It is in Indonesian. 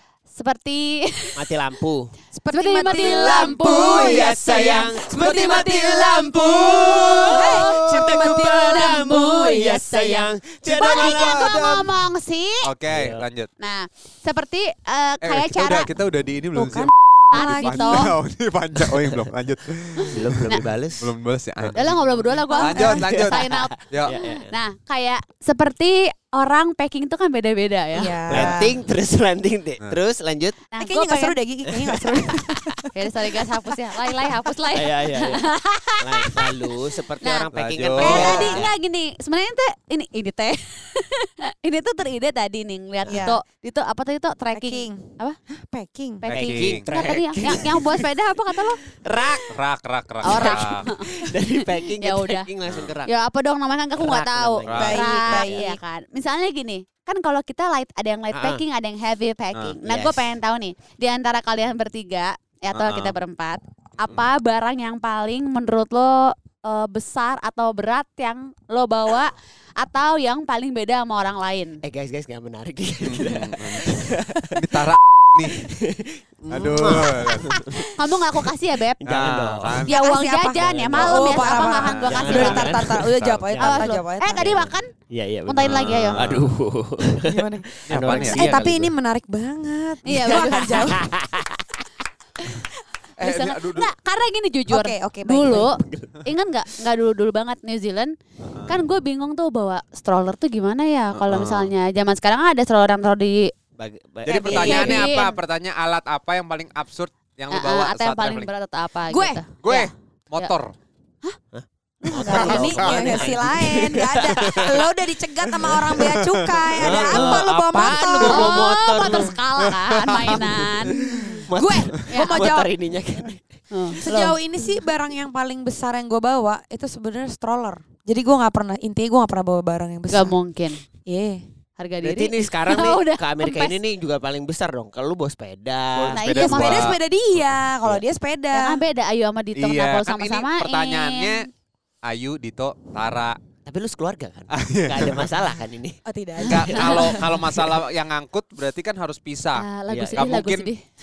seperti Mati lampu. Seperti, Seperti mati mati, lampu, lampu, iya, ya sayang Seperti mati lampu Hey, Cintaku mati padamu iya, ya sayang. Kok Cinta iya gue ngomong sih Oke, Iya. lanjut. Nah seperti eh, Eh, kayak kita cara udah kita udah di ini belum Tuh sih? kan, Ah, lagi. gitu. Panjang, ini panjang. Oh, yang belum lanjut. Belum belum Nah. dibales. Belum balas ya. Udah lah ngobrol berdua lah gue. Lanjut, lanjut. Sign out. Ya. Ya, ya, ya. Nah kayak seperti orang packing itu kan beda-beda ya. Iya Landing terus landing deh. Terus lanjut. Nah, Eh, gue Kayaknya gak seru pengen, deh Gigi Kayaknya gak seru ya sorry guys hapus ya. Lai lai hapus lai. Ayo ayo ayo. Lan- iya, Nah, Lalu seperti Nah. orang packing kan Lanjut. Kayak Oh. tadi enggak gini, sebenarnya teh ini ini teh. ini tuh teride tadi nih ngeliat Iya. itu itu apa tadi itu tracking. Packing Apa? Packing Packing. Packing. Enggak, tadi yang, yang, yang buat sepeda apa kata lo? Rak Rak, rak, rak. Oh, rak. dari packing ke Ya udah. packing langsung gerak. Ya apa dong namanya kan aku nggak Rak tahu. namanya. Rak. Rak, Baik, iya baik. kan. Misalnya gini, kan kalau kita light ada yang light Ah. packing, ada yang heavy packing. Ah, nah, gue yes. pengen tahu nih, di antara kalian bertiga ya, atau Ah, ah. kita berempat, apa barang yang paling menurut lo eh, besar atau berat yang lo bawa atau yang paling beda sama orang lain? Eh guys guys nggak menarik. Ini Tara nih. Aduh. Kamu nggak aku kasih ya, Beb? Jangan Nah, dong. kan. Ya uang Kasih apa? jajan ya malam Oh, ya, parah, apa nggak parah. akan gue kasih? Jangan, Udah Bang? tar tar tar Udah jawab aja Awas tar lo. jawab aja Eh tadi makan Iya iya. Muntahin benar. lagi, ayo. Aduh. Gimana? Apaan ya? Anoreksia Eh tapi kali ini gua. menarik banget Iya, Gua bagus. akan jawab Eh, Bisa ini, nggak? aduh, aduh. Nggak, karena gini jujur. Oke, oke, baik, Dulu, ingat nggak? Nggak dulu dulu banget New Zealand. Kan gue bingung tuh bawa stroller tuh gimana ya? Kalau misalnya zaman sekarang kan ada stroller yang taruh di Bag- ba- Jadi Jadi- pertanyaannya jadi- apa? Pertanyaan alat apa yang paling absurd yang lu eh, bawa atau yang saat paling traveling? berat atau apa? Gue. gitu. Gue Ya. motor. motor Nah, dong. ini versi lain, gak ada. Lo udah dicegat sama orang bea cukai. Ada Eh, apa lo bawa apaan lu motor? bawa Oh, motor motor lu. skala kan mainan. Motor- Gue, Ya, gue mau motor jawab. ininya kan. Hmm. Sejauh ini sih barang yang paling besar yang gue bawa itu sebenarnya stroller. Jadi gue nggak pernah intinya gue nggak pernah bawa barang yang besar. Gak mungkin. Iya. Harga diri. Berarti ini sekarang nih Udah, ke Amerika kempes. ini nih juga paling besar dong. Kalau lu bawa sepeda, Sepeda Nah, gua. iya, Sepeda makanya sepeda dia, kalau Iya. dia sepeda. Karena Ya, beda Ayu sama Dito Iya, kan kenapa ini sama-samain. pertanyaannya Iya. Ayu, Dito, Tara. tapi lu sekeluarga kan? Gak ada masalah kan ini. Oh tidak. Nggak, kalau kalau masalah yang ngangkut berarti kan harus pisah. Ah, lagu Iya, sedih, nggak lagu mungkin. sedih.